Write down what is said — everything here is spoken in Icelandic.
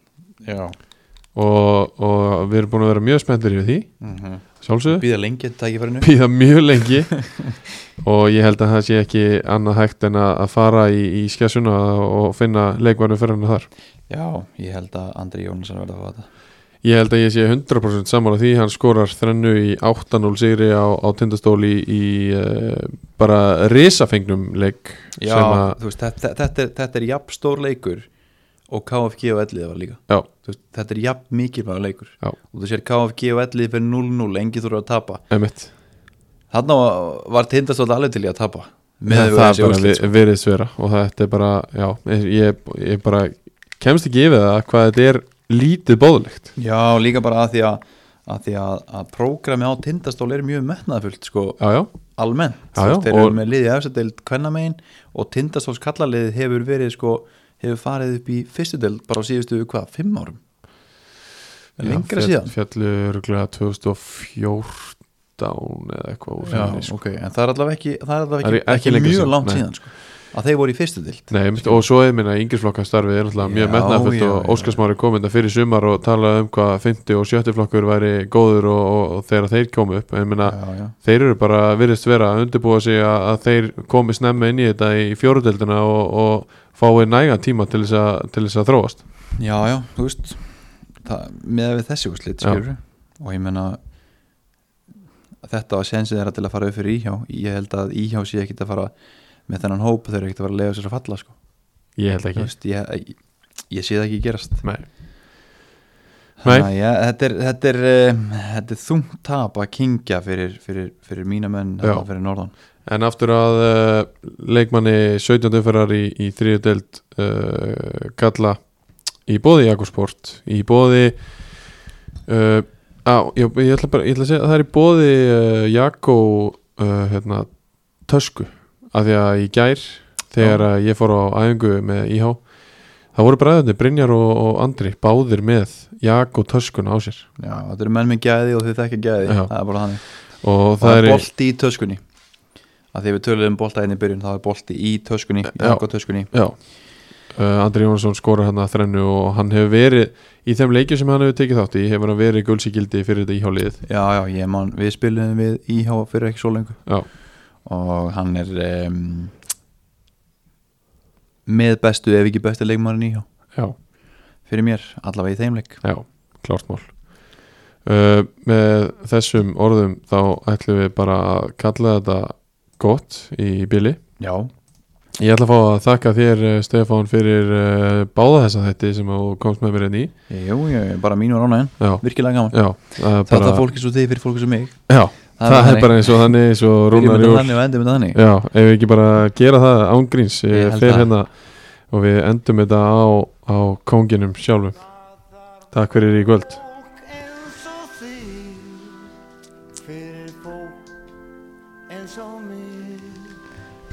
já og, og við erum búin að vera mjög spenntir yfir því mm sjálfsögðu Býða lengi að tækifærinu býða mjög lengi og ég held að það sé ekki annað hægt en að, að fara í, í skessuna og finna leikvæðinu fyrir hennar þar Já, ég held að Andri Jónsson verður að fá þetta ég held að ég sé 100% sammála því hann skorar þrennu í 8-0 sigri á, á tindastóli í, í eh, bara risafengnum leik Já, sem að þú veist, þetta, þetta, er, þetta er jafn stór leikur og KFG og Ellið var líka já, Þú veist, Þetta er jafn mikilvægur leikur Já. Og þú sér KFG og Ellið fyrir 0-0 engi þú eru að tapa emitt Þarna var- var tindastótt alveg til í að tapa það við það þessi bara úrslit, vi- sko. virðist vera og þetta er bara, já, ég, ég bara kemst ekki yfir það hvað þetta er lítið bóðlegt Já, líka bara að því að að því að, að prógrami á tindastól er mjög metnaðfullt sko já, já, almennt, Já, Þú já, veist, þeir eru og- með liðið efstadeild kvennamegin og tindastóls kallaliðið hefur verið sko, hefur farið upp í fyrstu deild bara á síðustu, hvað, fimm árum Já, lengra fjall- síðan Fjallu örgulega 2014 eða eitthvað úr Já, henni, sko. ok, en það er allavega ekki það er allavega Það er ekki, ekki ekki, lengra mjög síðan, langt nei. síðan sko, að þeir voru í fyrstu deild Nei, mitt, og svo er minna yngirflokka starfið er náttúrulega mjög Já, metnafullt já, og já. Óskarsmári kom þetta fyrir sumar og talaði um hvað 50 og 70 flokkur væri góður og, og, og þegar þeir komu upp en minna, Já, já, þeir eru bara virðist vera að undirbúa sig að, að þeir komi snemma inn í þetta í fjóruðeldina og, og fái næga tíma til þess, að, til þess að þróast já, já, þú veist það, með við þessi úrslit Já. skilur og ég menna þetta var sensið þeirra til að fara upp fyrir íhjá ég held að íhjá sé ekki að fara með þennan hóp þeir eru ekki að fara að lega sér að falla sko. Ég held Þú ekki veist, ég, ég, ég sé það ekki gerast Nei. Nei. Þannig að ég- þetta er, þetta er, um, þetta er þungt tap að kingja fyrir, fyrir, fyrir mína menn Já. þarna fyrir norðan En aftur að uh, leikmanni 17. umferðar í, í þriðu deild uh, kalla í bóði Jakobsport í bóði uh, á, ég, ég, ætla bara, ég ætla að segja að það er í bóði uh, Jakó uh, hérna, tösku af því að í gær þegar að ég fór á æfingu með IH það voru bræðunni Brynjar og, og Andri báðir með Jakó töskuna á sér Já, þetta eru menn með gæði og þið þekkja gæði Já. það er bara þannig og og það er í- bolti í töskunni að því við töluðum um bolta einn í byrjun þá er bolti í töskunni, í Já. töskunni. Já uh, Andri Jónsson skora hann að þrennu og hann hefur verið í þeim leikjum sem hann hefur tekið þátt í hefur hann verið gulsíkildi fyrir þetta íhjálið Já, já, ég man, við spilum við íhá fyrir ekki svo lengur Já, og hann er um, með bestu ef ekki bestu leikmann íhá já, fyrir mér, allavega í þeimleik já, klart mál uh, Með þessum orðum þá ætlum við bara að kalla þetta gott í bili Já, Ég ætla að fá að þakka þér eh, Stefán fyrir uh, báða þessa þætti sem þú komst með mér enn í jú, jú, bara mínu er ánæðin Já, virkilega gaman, já Það er þetta bara, er fólk eins og þið fyrir fólk eins og mig já, það er þannig. bara eins og þannig eins og Byrjum Rúnar þetta Júl þannig og endum þetta þannig Já, ef við ekki bara gera það ángríns Ég ég held fer það. hérna og við endum þetta á, á konginum sjálfum Takk fyrir í kvöld fólk eins og þig fyrir fólk eins og mig Ah,